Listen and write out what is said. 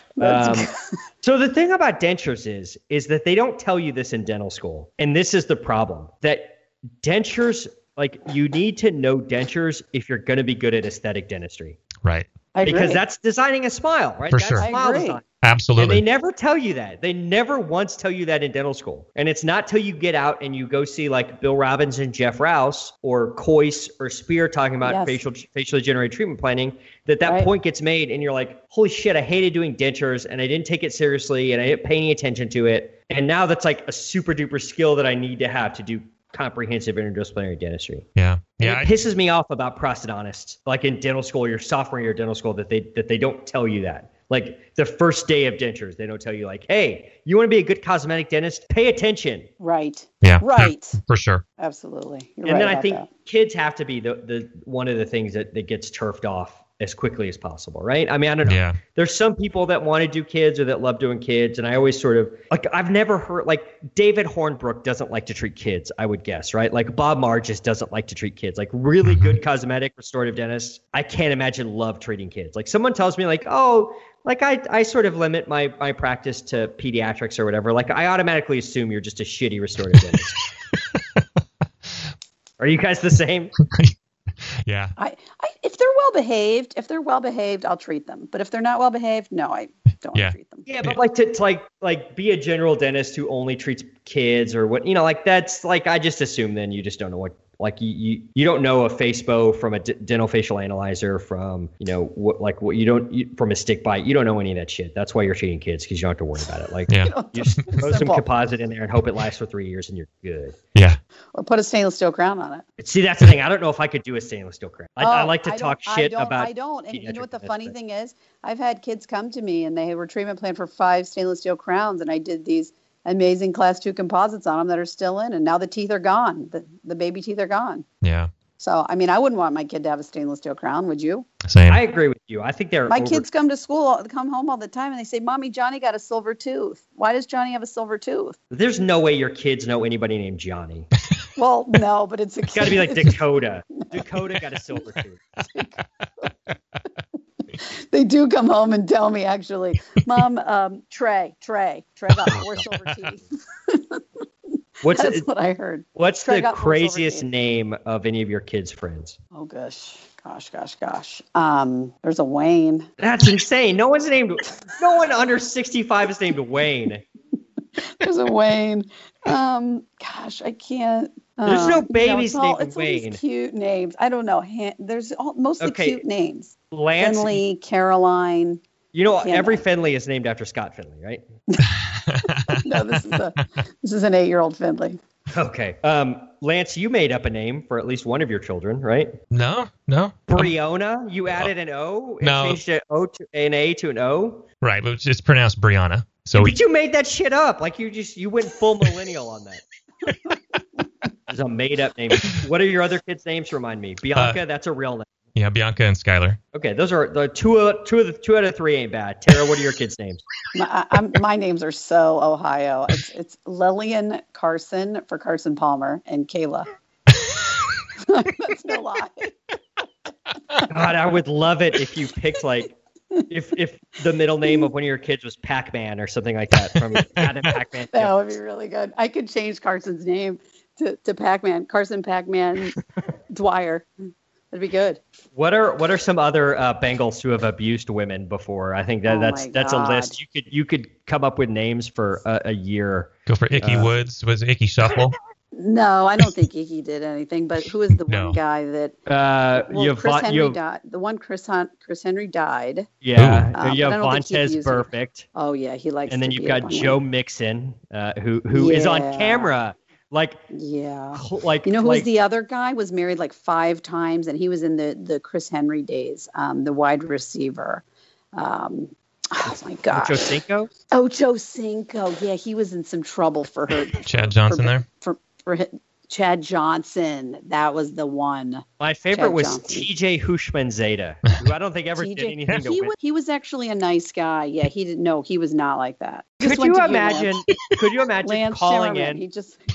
That's Um, so the thing about dentures is is that they don't tell you this in dental school, and this is the problem that dentures like you need to know dentures if you're going to be good at aesthetic dentistry. Right. I agree. because that's designing a smile, right? For that's sure. I smile agree. design. And they Absolutely. never tell you that. They never once tell you that in dental school. And it's not till you get out and you go see like Bill Robbins and Jeff Rouse or Coyce or Spear talking about Yes. facial facially generated treatment planning that that Right. point gets made and you're like, holy shit, I hated doing dentures and I didn't take it seriously and I didn't pay any attention to it. And now that's like a super duper skill that I need to have to do comprehensive interdisciplinary dentistry. yeah. And Yeah. I- it pisses me off about prosthodontists. Like in dental school, your sophomore year of dental school, that they that they don't tell you that. Like the first day of dentures, they don't tell you like, hey, you want to be a good cosmetic dentist? Pay attention. right. yeah. Right. For sure. Absolutely. You're And right then I about think that. kids have to be the, the one of the things that, that gets turfed off as quickly as possible, right? I mean, I don't know. Yeah. There's some people that want to do kids or that love doing kids, and I always sort of like I've never heard like David Hornbrook doesn't like to treat kids, I would guess, right? Like Bob Marr just doesn't like to treat kids. Like really good cosmetic restorative dentists, I can't imagine love treating kids. Like someone tells me like, oh, like I, I sort of limit my my practice to pediatrics or whatever. Like I automatically assume you're just a shitty restorative dentist. Are you guys the same? Yeah. I, I if they're well behaved, if they're well behaved, I'll treat them. But if they're not well behaved, no, I don't Yeah. want to treat them. Yeah, but like to, to like like be a general dentist who only treats kids or what you know like that's like I just assume then you just don't know what like you you, you don't know a facebo from a d- dental facial analyzer from you know what like what you don't you, from a stick bite you don't know any of that shit that's why you're treating kids because you don't have to worry about it like Yeah. you just throw some Simple. composite in there and hope it lasts for three years and you're good. Yeah. Or put a stainless steel crown on it. But see that's the thing I don't know if I could do a stainless steel crown. I, I Oh, like to don't- talk I shit don't- about I don't. And you know pediatric what the dentists, funny but- thing is? I've had kids come to me and they were treatment plan for five stainless steel crowns, and I did these amazing class two composites on them that are still in, and now the teeth are gone. The the baby teeth are gone. Yeah. So I mean, I wouldn't want my kid to have a stainless steel crown, would you? Same. I agree with you. I think they're My over- kids come to school, come home all the time, and they say, "Mommy, Johnny got a silver tooth. Why does Johnny have a silver tooth?" There's no way your kids know anybody named Johnny. Well, no, but it's a It's got to be like Dakota. Dakota got a silver tooth. They do come home and tell me actually, Mom, um, Trey, Trey, Trey got Oh, four silver teeth. What's That's what I heard. what's Trey the got more silver craziest teeth. name of any of your kids' friends? Oh gosh, gosh, gosh, gosh. Um, there's a Wayne. That's insane. No one's named. No one under sixty five is named Wayne. There's a Wayne. Um, gosh, I can't. There's um, no you know, babies it's all, named it's all these Wayne. cute names. I don't know. Han- There's all, mostly Okay. cute names. Lance. Henley, Caroline. You know, Yeah. every Finley is named after Scott Finley, right? No, this is a this is an eight-year-old Finley. Okay. Um, Lance, you made up a name for at least one of your children, right? no. No. Brianna. You added an O and No. changed an O to an A to an O. Right. But it's pronounced Brianna. So but you made that shit up. Like you just you went full millennial on that. it's a made up name. What are your other kids' names? Remind me. Bianca, that's a real name. yeah, Bianca and Skylar. Okay, those are the two two of the two out of three ain't bad. Tara, what are your kids' names? My, I- I'm, my names are so Ohio. It's, it's Lillian Carson for Carson Palmer and Kayla. That's no lie. God, I would love it if you picked like if if the middle name of one of your kids was Pac-Man or something like that from Adam Pac-Man. That would be really good. I could change Carson's name to, to Pac Man, Carson Pac Man Dwyer. That'd be good. What are what are some other uh, Bengals who have abused women before? I think that Oh that's my that's a God. list. You could you could come up with names for a, a year. Go for Icky Uh, Woods. Was it Icky Shuffle? No, I don't think Iggy did anything, but who is the No. one guy that. Uh, Well, you have Chris Von- Henry you have- died. The one Chris, Hun- Chris Henry died. Yeah, Uh, you but I have don't think he Vontez views it. perfect, Oh, yeah. He likes and then to you've be up got on Joe him. Mixon, uh, who who is on Yeah. camera, like Yeah. cl- like You know who's like, the other guy? Was married like five times, and he was in the the Chris Henry days, um, the wide receiver. Um, oh my gosh, Ocho Cinco? Ocho Cinco. Yeah, he was in some trouble for her Chad Johnson there. for for hi- Chad Johnson. That was the one. My favorite Chad was Johnson. T.J. Hushman Zeta, who I don't think ever did TJ anything to he win. was he was actually a nice guy. Yeah, he didn't. No, he was not like that. Just could went you to ULM. imagine? Could you imagine Lance calling Sherman, He in just